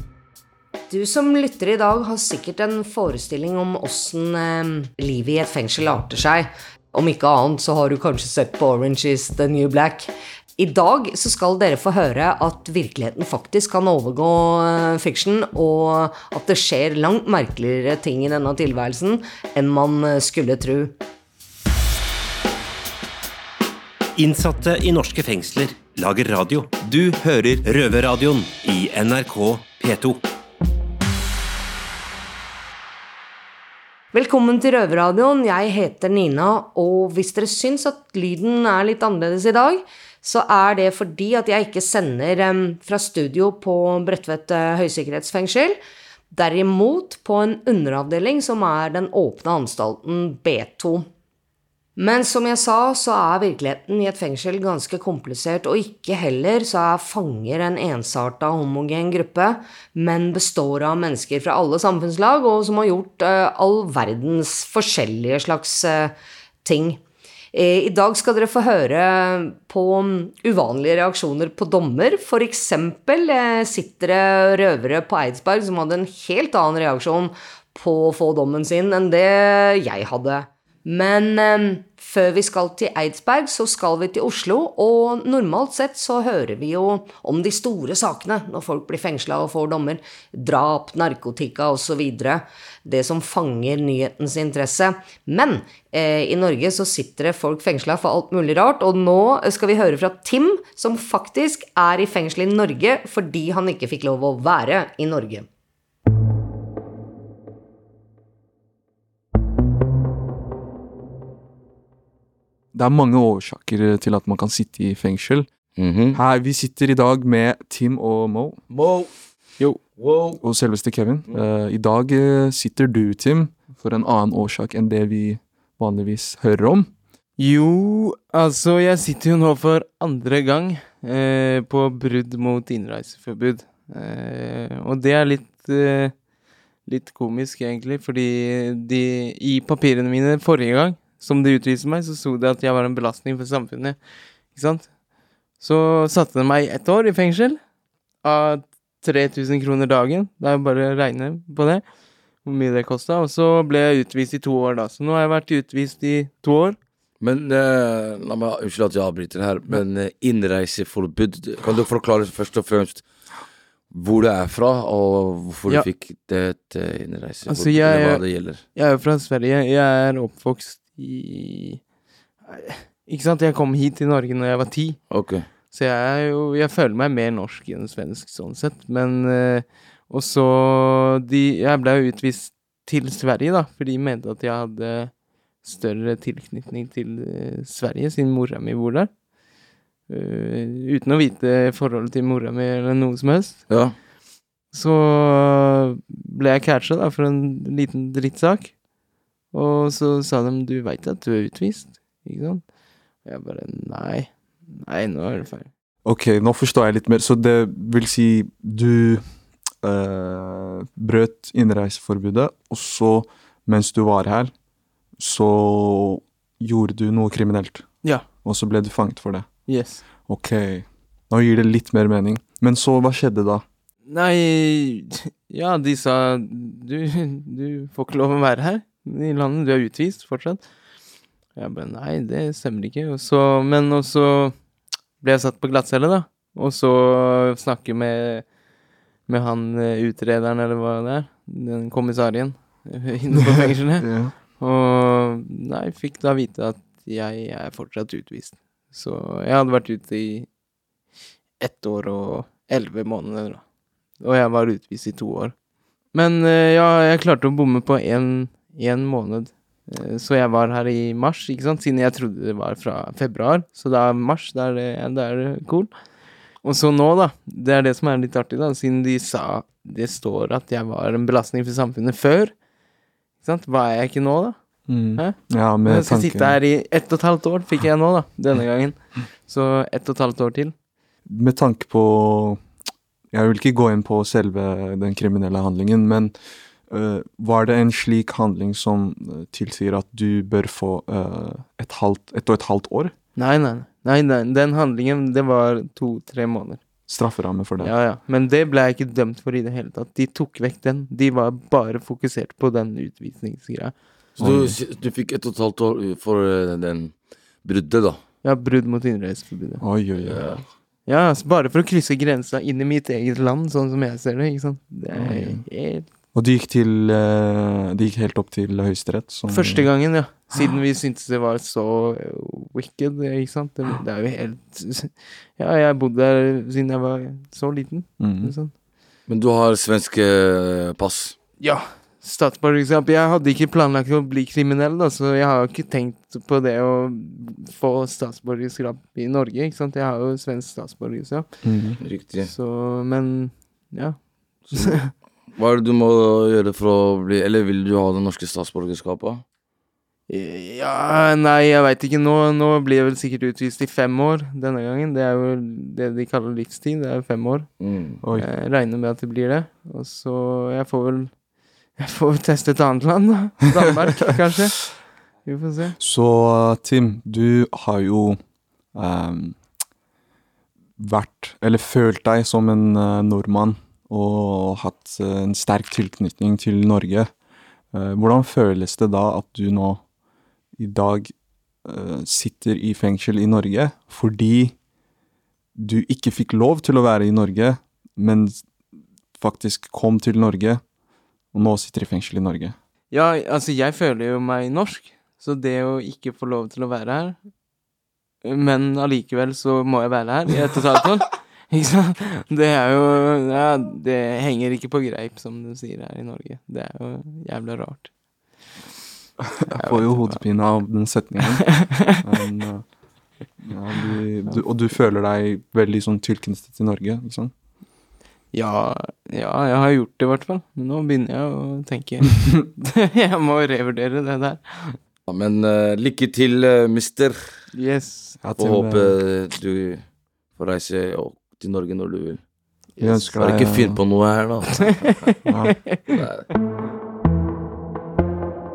Du som lytter i dag, har sikkert en forestilling om åssen eh, livet i et fengsel arter seg. Om ikke annet så har du kanskje sett på Orange is the New Black. I dag så skal dere få høre at virkeligheten faktisk kan overgå fiksjon, og at det skjer langt merkeligere ting i denne tilværelsen enn man eh, skulle tro. Innsatte i norske fengsler lager radio. Du hører Røverradioen i NRK P2. Velkommen til Røverradioen. Jeg heter Nina, og hvis dere syns at lyden er litt annerledes i dag, så er det fordi at jeg ikke sender fra studio på Bredtvet eh, høysikkerhetsfengsel. Derimot på en underavdeling som er den åpne anstalten B2. Men som jeg sa, så er virkeligheten i et fengsel ganske komplisert, og ikke heller så er fanger en ensarta, homogen gruppe, men består av mennesker fra alle samfunnslag, og som har gjort uh, all verdens forskjellige slags uh, ting. Eh, I dag skal dere få høre på mm, uvanlige reaksjoner på dommer. Eh, sitter det røvere på Eidsberg som hadde en helt annen reaksjon på å få dommen sin enn det jeg hadde. Men eh, før vi skal til Eidsberg, så skal vi til Oslo, og normalt sett så hører vi jo om de store sakene når folk blir fengsla og får dommer. Drap, narkotika osv. Det som fanger nyhetens interesse. Men eh, i Norge så sitter det folk fengsla for alt mulig rart, og nå skal vi høre fra Tim, som faktisk er i fengsel i Norge fordi han ikke fikk lov å være i Norge. Det er mange årsaker til at man kan sitte i fengsel. Her, Vi sitter i dag med Tim og Mo. Mo. Jo. Wow. Og selveste Kevin. Eh, I dag uh, sitter du, Tim, for en annen årsak enn det vi vanligvis hører om. Jo, altså, jeg sitter jo nå for andre gang eh, på brudd mot innreiseforbud. Eh, og det er litt eh, litt komisk, egentlig, fordi de I papirene mine forrige gang, som de utviste meg, så sto det at jeg var en belastning for samfunnet. Ikke sant? Så satte de meg ett år i fengsel av 3000 kroner dagen. Det er bare å regne på det, hvor mye det kosta. Og så ble jeg utvist i to år, da. Så nå har jeg vært utvist i to år. Men eh, la meg, Unnskyld at jeg avbryter her, men eh, innreiseforbud Kan du forklare først og fremst hvor du er fra, og hvorfor Ja. du fikk det et eh, innreiseforbud, Altså, jeg- hva det gjelder? Jeg er fra Sverige. Jeg er oppvokst i Ikke sant, jeg kom hit til Norge når jeg var ti. Okay. Så jeg jo Jeg føler meg mer norsk enn svensk sånn sett, men eh, Og så de Jeg ble jo utvist til Sverige, da, for de mente at jeg hadde større tilknytning til eh, Sverige, siden mora mi bor der. Uh, uten å vite forholdet til mora mi eller noe som helst. Ja. Så ble jeg catcha da for en liten drittsak. Og så sa de 'du veit at du er utvist', ikke sant? Og jeg bare 'nei'. Nei, nå er det feil. Ok, nå forstår jeg litt mer. Så det vil si du øh, brøt innreiseforbudet, og så, mens du var her, så gjorde du noe kriminelt. Ja. Og så ble du fanget for det. Yes. Ok, nå gir det litt mer mening. Men så, hva skjedde da? Nei, ja, de sa du, du får ikke lov å være her i landet, du er utvist fortsatt. Jeg bare nei, det stemmer ikke. Og så, men også ble jeg satt på glattcelle, da. Og så snakke med, med han eh, utrederen, eller hva det er. Den kommissarien inne på fengselet. Ja. Og nei, fikk da vite at jeg er fortsatt utvist. Så jeg hadde vært ute i ett år og elleve måneder, da. Og jeg var utvist i to år. Men eh, ja, jeg klarte å bomme på én måned. Eh, Så jeg var her i mars, ikke sant, siden jeg trodde det var fra februar. Så da er mars, da er det, er cool. Og så nå, da. Det er det som er litt artig, da, siden de sa det står at jeg var en belastning for samfunnet før. Ikke sant? Hva er jeg ikke nå, da? Mm. Ja, Jeg med skal tanke sitte her i ett og et halvt år, fikk jeg nå, da. Denne gangen. Så ett og et halvt år til. Med tanke på Jeg vil ikke gå inn på selve den kriminelle handlingen, men var det en slik handling som eh, tilsier at du bør få eh, et, halvt, et og et halvt år Nei, nei, nei, nei. Den handlingen, det var to-tre måneder. strafferamme for det? Ja, ja. Men det ble jeg ikke dømt for i det hele tatt. De tok vekk den. De var bare fokusert på den utvisningsgreia. Så du, du fikk ett og et halvt år for den, den bruddet, da. Ja, brudd mot innreiseforbudet. Oi, oi, oi. Ja. Ja, altså bare for å krysse grensa inn i mitt eget land, sånn som jeg ser det, ikke sant. Det er helt Og det gikk, til, eh, det gikk helt opp til Høyesterett? som- Første gangen, ja. Siden vi syntes det var så eh, wicked, ikke sant. Det, det er jo helt Ja, jeg har bodd der siden jeg var så liten. Mm Ikke? Men du har svensk eh, pass. Ja. Statsborgerskap. Jeg hadde ikke planlagt å bli kriminell, da, så jeg har ikke tenkt på det å få statsborgerskap i Norge, ikke sant. Jeg har jo svensk statsborgerskap, Mhm. Riktig. så Men ja. Hva er det du må gjøre for å bli Eller vil du ha det norske statsborgerskapet? Ja, nei, jeg veit ikke. Nå, nå blir jeg vel sikkert utvist i fem år denne gangen. Det er jo det de kaller livstid. Det er jo fem år. Mm. Oi. Jeg regner med at det blir det. Og så Jeg får vel Jeg får vel teste et annet land, da. Danmark, kanskje. Vi får se. Så Tim, du har jo um, vært, eller følt deg som en uh, nordmann og hatt eh, en sterk tilknytning til Norge. Eh, hvordan føles det da at du nå i dag eh, sitter i fengsel i Norge fordi du ikke fikk lov til å være i Norge, men faktisk kom til Norge, og nå sitter i fengsel i Norge? Ja, altså, jeg føler jo meg norsk, så det å ikke få lov til å være her Men allikevel så må jeg være her i et. Ikke sant? Det er jo Ja, det henger ikke på greip, som du sier her i Norge. Det er jo jævla rart. Jeg får jo hodepine av den setningen. Men, eh, ja, du, du, og du føler deg veldig sånn tilknyttet til Norge, ikke sant? Ja, ja, jeg har gjort det i hvert fall. Men nå begynner jeg å tenke Jeg må revurdere det der. Ja, men uh, lykke til, uh, mister. Yes. Og håper du får reise opp til Norge når du vil. Jeg ønsker Bare deg ikke finn på noe her, da. ja,